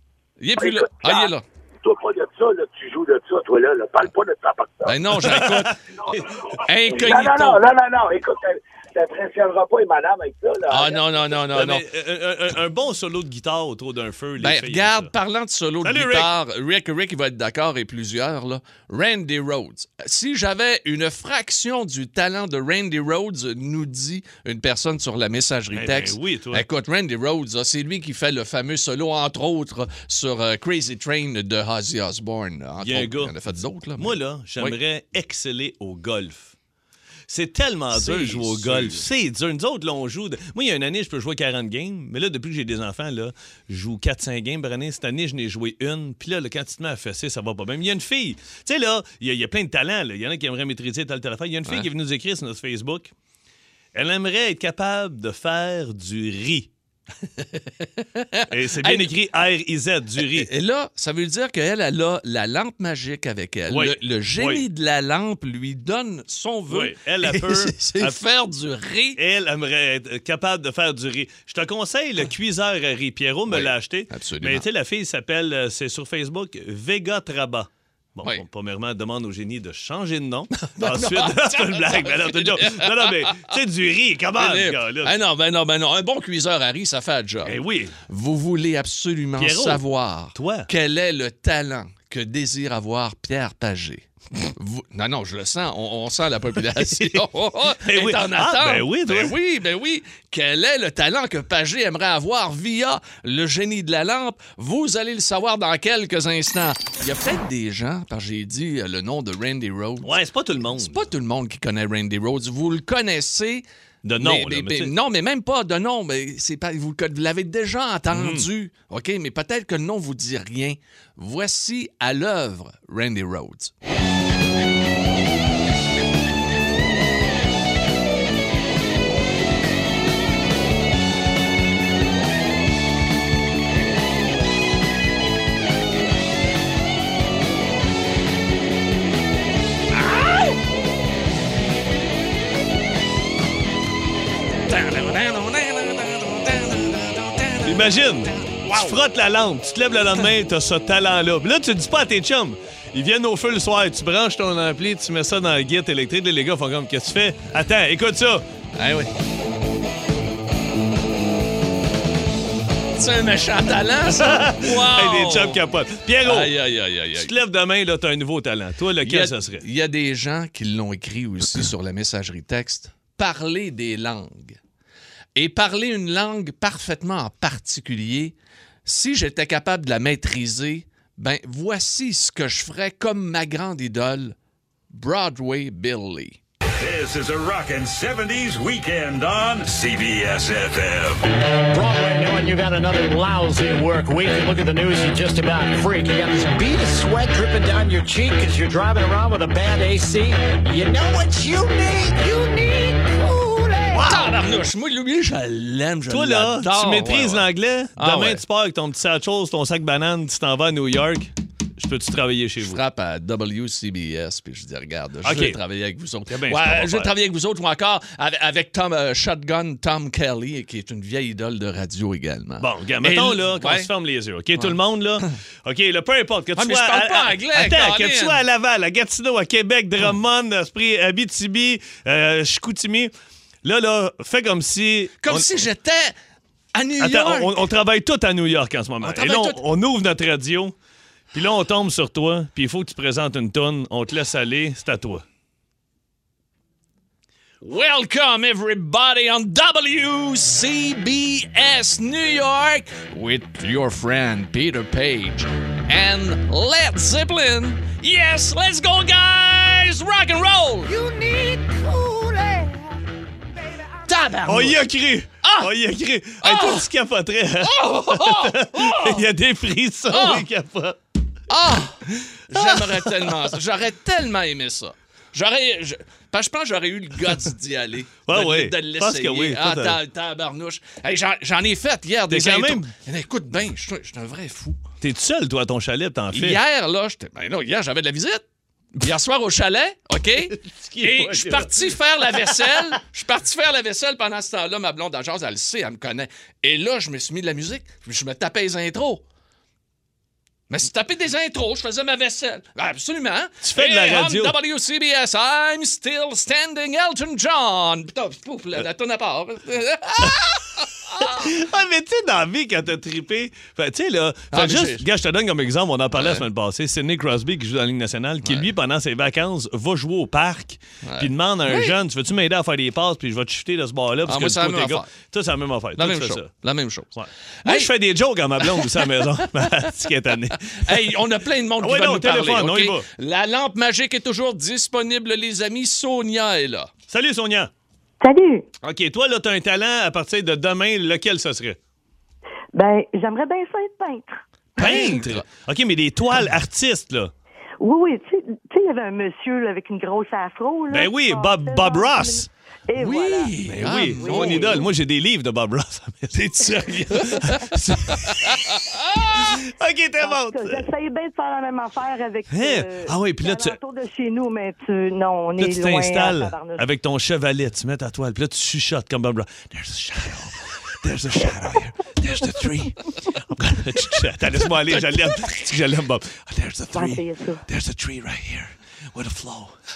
Il est plus là. Écoute, Ah, il est là. Toi, pas de ça, là, tu joues de ça, toi, là. là. Parle pas de ça par ça. Ben non, j'écoute. Non, non, non, Incognito. non, non, non. Écoute, t'impressionneras pas les madames avec ça, là. Ah non, non, non, non, non. Mais, euh, un, un- un bon solo de guitare autour d'un feu, les Ben, filles, regarde, ça. parlant de solo Salut, de Rick. guitare, Rick. Rick, il va être d'accord et plusieurs, là. Randy Rhodes. Si j'avais une fraction du talent de Randy Rhodes, nous dit une personne sur la messagerie Eh ben texte. oui, toi. Écoute, Randy Rhodes, là, c'est lui qui fait le fameux solo, entre autres, sur euh, Crazy Train de Ozzy Osbourne. entre Il y a un autres. gars. Il en a fait d'autres, là. Moi, là, j'aimerais exceller au golf. C'est tellement dur de C'est jouer au sûr. golf. C'est dur. Nous autres, là, on joue. de- Moi, il y a une année, je peux jouer 40 games. Mais là, depuis que j'ai des enfants, là, je joue 4-5 games par année. Cette année, je n'ai joué une. Puis là, le quand tu te mets à fesser, ça va pas bien. Mais il y a une fille. Tu sais, là, il y, a- il y a plein de talents. là. Il y en a qui aimeraient maîtriser tel, tel affaire. Il y a une fille qui est venue nous écrire sur notre Facebook. Elle aimerait être capable de faire du riz. Et c'est bien Hey. écrit R-I-Z, du riz. Et là, ça veut dire qu'elle, elle a la lampe magique avec elle. Oui. Le, le génie Oui. de la lampe lui donne son vœu. Oui. Elle, elle Et peut- c'est- C'est elle- faire du riz. Elle aimerait être capable de faire du riz. Je te conseille le cuiseur à riz. Pierrot me Oui, l'a acheté. absolument. Mais tu sais, la fille s'appelle, euh, c'est sur Facebook, Vega Traba. Bon, Oui. bon, premièrement, demande au génie de changer de nom. Ensuite, c'est une blague. mais non, c'est une joke. non, non, mais tu sais, du riz, comment, Philippe. gars, là? Ah non, ben non, ben non. Un bon cuiseur à riz, ça fait un job. Eh oui. Vous voulez absolument Pierrot, savoir toi. quel est le talent que désire avoir Pierre Pagé. Vous- Non, non, je le sens. On, on sent la population. Eh est oui. en Ah, attente. ben oui, toi. ben oui, ben oui. Quel est le talent que Pagé aimerait avoir via le génie de la lampe? Vous allez le savoir dans quelques instants. Il y a peut-être des gens, parce que j'ai dit euh, le nom de Randy Rhodes. Ouais, c'est pas tout le monde. C'est pas tout le monde qui connaît Randy Rhodes. Vous le connaissez. De nom, mais- là, mais- mais tu mais- sais. non, mais même pas de nom. Mais c'est pas, vous, le conna- vous l'avez déjà entendu. OK, mais peut-être que le nom vous dit rien. Voici à l'œuvre Randy Rhodes. Imagine, tu frottes la lampe, tu te lèves le lendemain, t'as ce talent-là. Puis là, tu dis pas à tes chums. Ils viennent au feu le soir, tu branches ton ampli, tu mets ça dans la guette électrique. Là, les gars font comme, qu'est-ce que tu fais? Attends, écoute ça. Ah oui. C'est un méchant talent, ça. Wow. Hey, des chums capotes. Pierrot, Oh. Aïe, aïe, aïe, aïe, tu aïe. te lèves demain, là, t'as un nouveau talent. Toi, Il y, lequel a, ça serait? il y a des gens qui l'ont écrit aussi sur la messagerie texte. Parler des langues. Et parler une langue parfaitement en particulier, si j'étais capable de la maîtriser, ben voici ce que je ferais comme ma grande idole, Broadway Billy. This is a rockin' 70s weekend on CBS FM. Broadway knowing you got another lousy work week. You look at the news, you just about freak. You got this bead of sweat dripping down your cheek because you're driving around with a bad AC. You know what you need? You need Kool-Aid. Tabarnouche, moi, lui, je l'aime, je Toi, là, l'adore. tu maîtrises Ouais, ouais. l'anglais. Ah, demain, ouais. tu pars avec ton petit satchel, ton sac banane, tu t'en vas à New York. Je peux-tu travailler chez Je vous? frappe à WCBS, puis je dis, regarde, je Ok. vais travailler avec vous autres. Eh ben, Ouais, c'est pas mon je vais affaire. travailler avec vous autres, ou encore avec, avec Tom euh, Shotgun, Tom Kelly, qui est une vieille idole de radio également. Bon, regarde, Et mettons l- là qu'on ouais. se ferme les yeux, OK? Tout le monde, là. OK, là, peu importe. Que tu Ah, mais sois je parle à- pas à- anglais, Attends, que Colin. tu sois à Laval, à Gatineau, à Québec, Drummond, à Spri- Abitibi, euh, Chicoutimi. Là, là, fais comme si. Comme on- si j'étais à New York. Attends, on, on travaille tout à New York en ce moment. On Et travaille là, on, tout. on ouvre notre radio, puis là, on tombe sur toi, puis il faut que tu présentes une tonne. On te laisse aller, c'est à toi. Welcome everybody on WCBS New York with your friend Peter Page and Led Zeppelin. Yes, let's go guys! Rock and Oh, roll! You need On y Tabarnouche! a cru! Ah! On y a cru! Hey, toi, tu capoterais, hein? Il y a des frissons, Ah! les capotes. Ah! J'aimerais tellement ça. J'aurais tellement aimé ça. J'aurais. Je, parce que je pense que j'aurais eu le guts d'y aller. Ouais, de, ouais. de Je pense que l'essayer. oui. Ah, Toi, ta- tabarnouche. Hey, j'en, j'en ai fait hier des T'es quand intros. même- Eh, Écoute bien, je suis- je suis un vrai fou. T'es tout seul, toi, à ton chalet, pis t'en fais. Hier, là, j'étais. Ben non, hier, j'avais de la visite. Hier soir au chalet, OK? Et je suis parti faire la vaisselle. Je suis parti faire la vaisselle pendant ce temps-là. Ma blonde à jazz, elle le sait, elle me connaît. Et là, je me suis mis de la musique. puis Je me tapais les intros. Mais si tapais des intros, je faisais ma vaisselle. Ben, Absolument. Tu fais de la radio. WCBS, I'm still standing Elton John. Putain, pouf, la, la tonne à part. Ah, mais tu sais, dans la vie, quand t'as trippé. Fait, tu sais, là. Ah, fait mais juste, j'ai- gars, je te donne comme exemple, on en parlait la semaine passée. Sidney Crosby, qui joue dans la Ligue nationale, qui, lui, pendant ses vacances, va jouer au parc, puis demande à un jeune Tu veux-tu m'aider à faire des passes, puis je vais te shooter de ce bord-là, parce Ah, moi, que c'est du la coup, même t'es gars. affaire. Ça, c'est la même affaire. La Toi, même tu fais chose. ça. La même chose. Ouais. Moi, Hey. je fais des jokes à ma blonde aussi à la maison. C'est qui est tannée. Hey, on a plein de monde Ah qui ouais, va non, nous téléphone, parler. on ok? y va. La lampe magique est toujours disponible, les amis. Sonia est là. Salut, Sonia. Salut. OK, toi, là, t'as un talent à partir de demain, lequel ce serait? Ben, j'aimerais bien ça être peintre. Peintre? OK, mais des toiles artistes, là. Oui, oui. Tu sais- tu sais, il y avait un monsieur là, avec une grosse afro. Là, Ben qui oui, Bob, passait Bob dans- Ross. Et voilà. Ben oui, mon idole. Moi, j'ai des livres de Bob Ross. T'es sérieux? OK, t'es En bon. tout cas, J'essayais bien de faire la même affaire avec. Hein? Ah oui, puis là, tu- autour de chez nous, mais tu. Non, on Là, est tu loin. en t'installes tabarnouche. avec ton chevalet, tu mets ta toile, puis là, tu chuchotes comme Bob Ross. There's a shadow. There's a shadow here. There's the tree. Attends, laisse-moi aller, je l'aime. Je l'aime, Bob. Ah, There's the J'ai tree. essayé Ah, ça. There's a tree right here. With a flow.